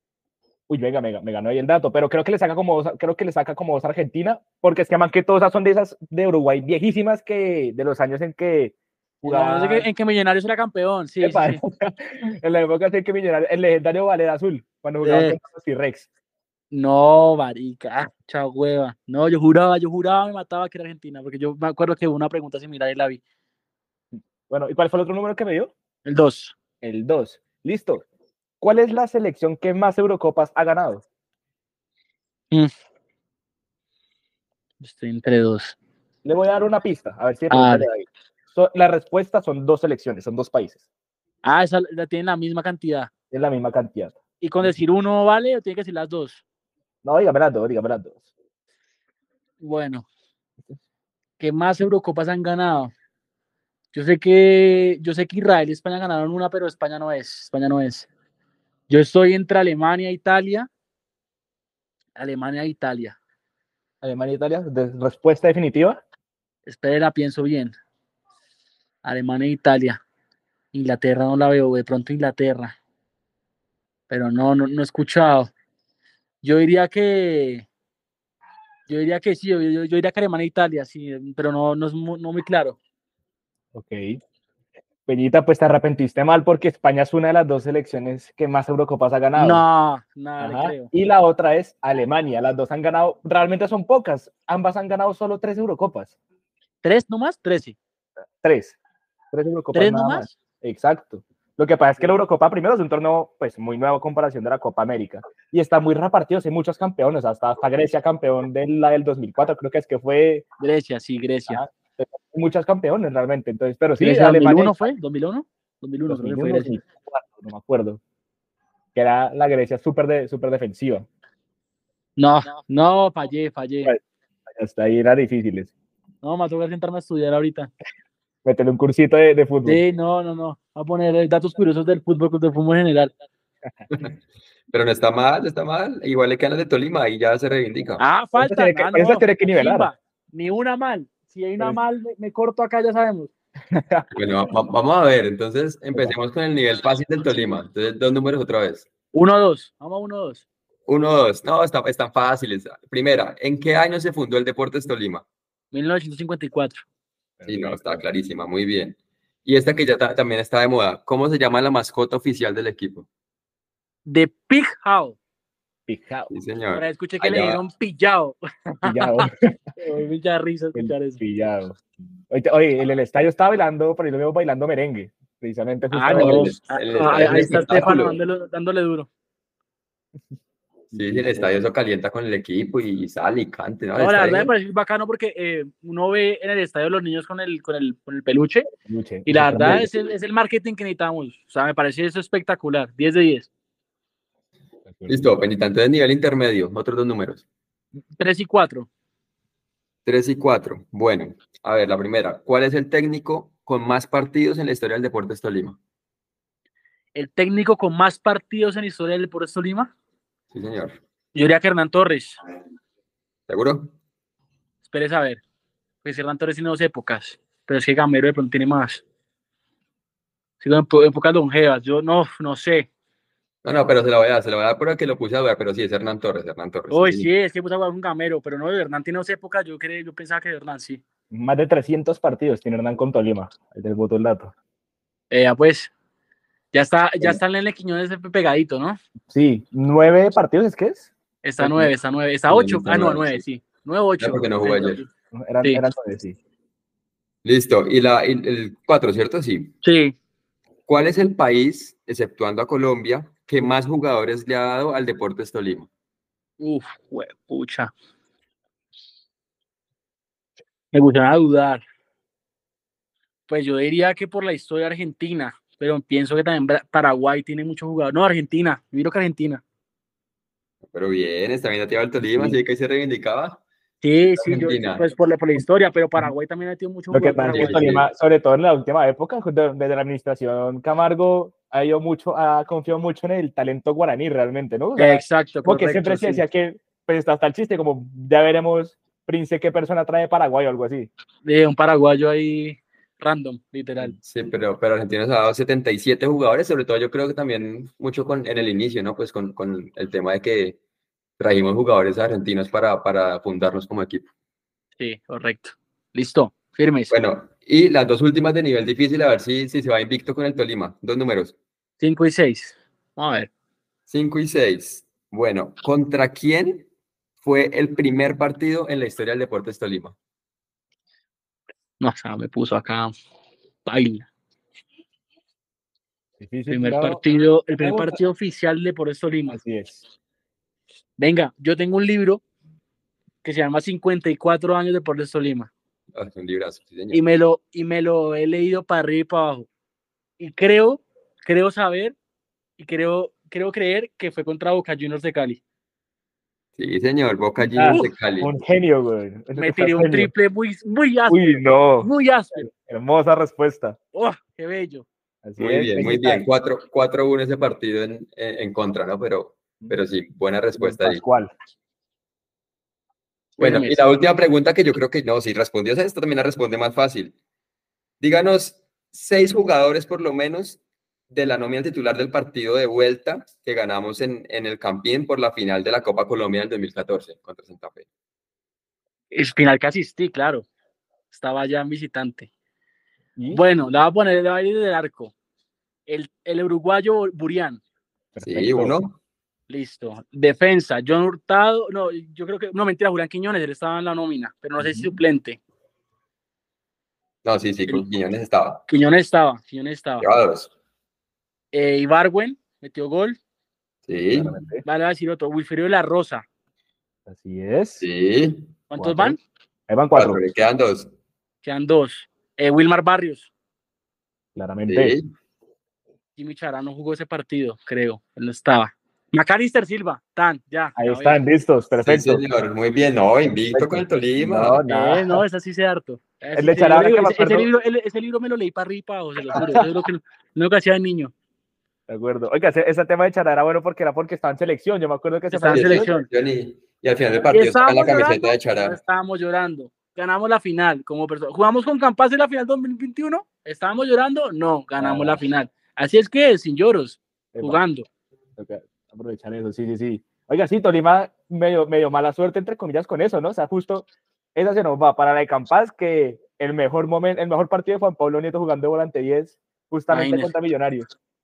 Uy, venga, me, me ganó ahí el dato, pero creo que le saca como dos, creo que le saca como dos a Argentina, porque es que más que todas son de esas de Uruguay viejísimas que de los años en que no sé jugaba en que Millonarios era campeón. Sí, sí, Epa, sí. en la época en que Millonario- el legendario Valera Azul, cuando jugaba contra los T-Rex. No, marica, ah, chao hueva. No, yo juraba, yo juraba, me mataba que era Argentina, porque yo me acuerdo que hubo una pregunta similar y la vi. Bueno, ¿y cuál fue el otro número que me dio? El 2. El 2. Listo. ¿Cuál es la selección que más Eurocopas ha ganado? Estoy entre dos. Le voy a dar una pista, a ver si Ah. So- la respuesta son dos selecciones, son dos países. Ah, esa la tienen la misma cantidad. Es la misma cantidad. ¿Y con decir uno vale o tiene que decir las dos? No, dos, dígame las dos. Bueno, ¿qué más Eurocopas han ganado? Yo sé que yo sé que Israel y España ganaron una, pero España no es. España no es. Yo estoy entre Alemania e Italia. Alemania e Italia. Alemania e Italia, de- respuesta definitiva. Espere, la pienso bien. Alemania e Italia. Inglaterra no la veo, de pronto Inglaterra. Pero no, no, no he escuchado. Yo diría que. Yo diría que sí, yo, yo- yo diría que Alemania e Italia, sí, pero no, no es mu- no muy claro. Ok. Peñita, pues te arrepentiste mal porque España es una de las dos selecciones que más Eurocopas ha ganado. No, nada, Ajá. creo. Y la otra es Alemania. Las dos han ganado, realmente son pocas. Ambas han ganado solo tres Eurocopas. ¿Tres nomás? Trece. Tres. Tres Eurocopas. ¿Tres nomás? más. Exacto. Lo que pasa es que la Eurocopa primero es un torneo pues muy nuevo a comparación de la Copa América y está muy repartido, hay muchos campeones, hasta, hasta Grecia campeón de la del 2004, creo que es que fue Grecia, sí, Grecia. Ajá. muchos campeones realmente, entonces, pero sí, Grecia Alemania 2001 fue, 2001. 2001 creo que fue 2001, Grecia. 2004, no me acuerdo, que era la Grecia súper de, súper defensiva, No, no, fallé, fallé. Bueno. hasta ahí eran difíciles, No, me toca sentarme a estudiar ahorita. Meterle un cursito de, de fútbol. Sí, no, no, no. A poner eh, datos curiosos del fútbol, del fútbol en general. Pero no está mal, no está mal. Igual le quedan las de Tolima y ya se reivindica. Ah, falta. tiene ah, esa no, tiene que nivelar. chimba, Ni una mal. Si hay una Pues- mal, me, me corto acá, ya sabemos. Bueno, va- vamos a ver. Entonces, empecemos con el nivel fácil del Tolima. Entonces, dos números otra vez. Uno, dos. Vamos a uno, dos. Uno, dos. No, está, están fáciles. Primera, ¿en qué año se fundó el Deportes Tolima? 1954. Sí, no, está clarísima. Muy bien. Y esta que ya ta- también está de moda. ¿Cómo se llama la mascota oficial del equipo? De Pig How. Pijao, Sí, señor. Ahora escuché que Allá le dieron pillado. pillado, Me mucha risa escuchar eso. pillado. Oye, oye, en el estadio estaba bailando, pero yo lo veo bailando merengue, precisamente. Ah, no. el- Ah, el- ah, el Ahí está. Estefano dándole, dándole duro. Sí, el estadio eso calienta con el equipo y sale y cante. ¿no? La verdad me parece bacano porque eh, uno ve en el estadio los niños con el, con el, con el peluche Luche, y la verdad es el, es el marketing que necesitamos. O sea, me parece eso espectacular. 10 de 10. Listo, Penita. Entonces, nivel intermedio, otros dos números. 3 y 4. 3 y 4. Bueno, a ver, la primera. ¿Cuál es el técnico con más partidos en la historia del Deportes Tolima? El técnico con más partidos en la historia del Deportes Tolima. Sí, señor. Yo diría que Hernán Torres. ¿Seguro? Espere a ver. Pues Hernán Torres tiene dos épocas. Pero es que Gamero de pronto tiene más. Sigo en po- épocas longevas. Yo no, no sé. No, no, pero se la voy a dar, se la voy a dar porque lo puse a dudar, pero sí, es Hernán Torres, Hernán Torres. Uy, sí, es que puse a jugar con Gamero, pero no, Hernán tiene dos épocas. Yo, creo, yo pensaba que Hernán sí. Más de 300 partidos tiene Hernán con Tolima. Ahí te boto el dato. Eh, ya pues, ya está, ya está el Quiñones pegadito, ¿no? Sí, nueve partidos, ¿es que es? Está nueve, está nueve, está ocho. Ah, no, nueve, sí. Nueve, ocho. porque no jugó ayer. Eran, Sí. eran nueve, sí. Listo, y la, y el 4, ¿cierto? Sí. Sí, ¿Cuál es el país, exceptuando a Colombia, que más jugadores le ha dado al Deportes Tolima? uf, pucha. Me gustaría dudar. Pues yo diría que por la historia argentina, pero pienso que también Paraguay tiene muchos jugadores. No, Argentina, yo creo que Argentina. Pero bien, está bien activado el Tolima, Sí. así que ahí se reivindicaba. Sí, sí, yo, pues por la, por la historia, pero Paraguay también ha tenido muchos Lo que pasa es que Tolima, sobre todo en la última época, de- desde la administración Camargo, ha ido mucho, ha confiado mucho en el talento guaraní realmente, ¿no? O sea, Exacto, porque correcto, siempre se decía que, pues está hasta el chiste, como ya veremos, Prince, qué persona trae Paraguay o algo así. De un paraguayo ahí random, literal. Sí, pero, pero Argentina nos ha dado 77 jugadores, sobre todo yo creo que también mucho con, en el inicio, ¿no? Pues con, con el tema de que trajimos jugadores argentinos para, para fundarnos como equipo. Sí, correcto. Listo, firmes. Bueno, y las dos últimas de nivel difícil, a ver si, si se va invicto con el Tolima. Dos números, 5 y 6. Vamos a ver. 5 y 6. Bueno, ¿contra quién fue el primer partido en la historia del Deportes Tolima? No, o sea, me puso acá. Baila. Difícil, Primer partido, el primer partido oficial de Por esto Lima. Así es. Venga, yo tengo un libro que se llama 54 años de Por esto Lima. Ah, un librazo, sí, señor. y me lo y me lo he leído para arriba y para abajo y creo creo saber y creo creo creer que fue contra Boca Juniors de Cali Sí, señor, Boca Juniors de Cali. Un genio, güey. Me tiré un genio. triple muy muy áspero Uy, no. muy áspero Hermosa respuesta. ¡Oh, qué bello Así Muy es, bien, muy bien. 4 4-1 ese partido en, en, en contra, ¿no? Pero, pero sí, buena respuesta ahí. Pascual. Bueno, y la última pregunta que yo creo que no, si respondió esta también la responde más fácil. Díganos seis jugadores por lo menos de la nómina titular del partido de vuelta que ganamos en, en el Campín por la final de la Copa Colombia del 2014 contra Santa Fe. el final que asistí claro estaba ya en visitante bueno le voy a poner le voy a ir del arco el, el uruguayo Burián Sí, uno. Listo. Defensa, John Hurtado, no, yo creo que, no, mentira, Julián Quiñones, él estaba en la nómina, pero no sé si suplente. No, sí, sí, Quiñones estaba. Quiñones estaba, Quiñones estaba. Llevaba dos. Eh, Ibarwen metió gol. Sí. Vale, a decir otro. Wilfredo de la Rosa. Así es. sí. ¿Cuántos Cuatro. van? Ahí van Cuatro, quedan dos. Quedan dos. Eh, Wilmar Barrios. claramente. Sí. Jimmy Chará no jugó ese partido, creo. Él no estaba. Macalister Silva, tan, ya. Ahí ya están, listos, Sí, perfecto. señor, muy bien. No, invicto con el Tolima. No, Eh, nada. no, esa sí sé harto. Ese, El de ese libro, ese- libro, ese libro me lo leí para arriba abajo, se lo juro. Es lo que, lo que hacía de niño. De acuerdo. Oiga, ese, ese tema de Chará era bueno porque era porque estaba en selección. Yo me acuerdo que se Estaba fue en selección. Y, y al final del partido sacan la Estábamos camiseta llorando, de Chará. estábamos llorando. Ganamos la final como persona. ¿Jugamos con Campas en la final 2021? ¿Estábamos llorando? No, ganamos Ah. la final. Así es que, sin lloros, Epa, jugando. toca aprovechar eso, sí, sí, sí. Oiga, sí, Tolima medio, medio mala suerte, entre comillas, con eso, ¿no? O sea, justo esa se nos va para la de Campas, que el mejor momento, el mejor partido de Juan Pablo Nieto jugando de volante 10, justamente Imagínese. contra Millonarios.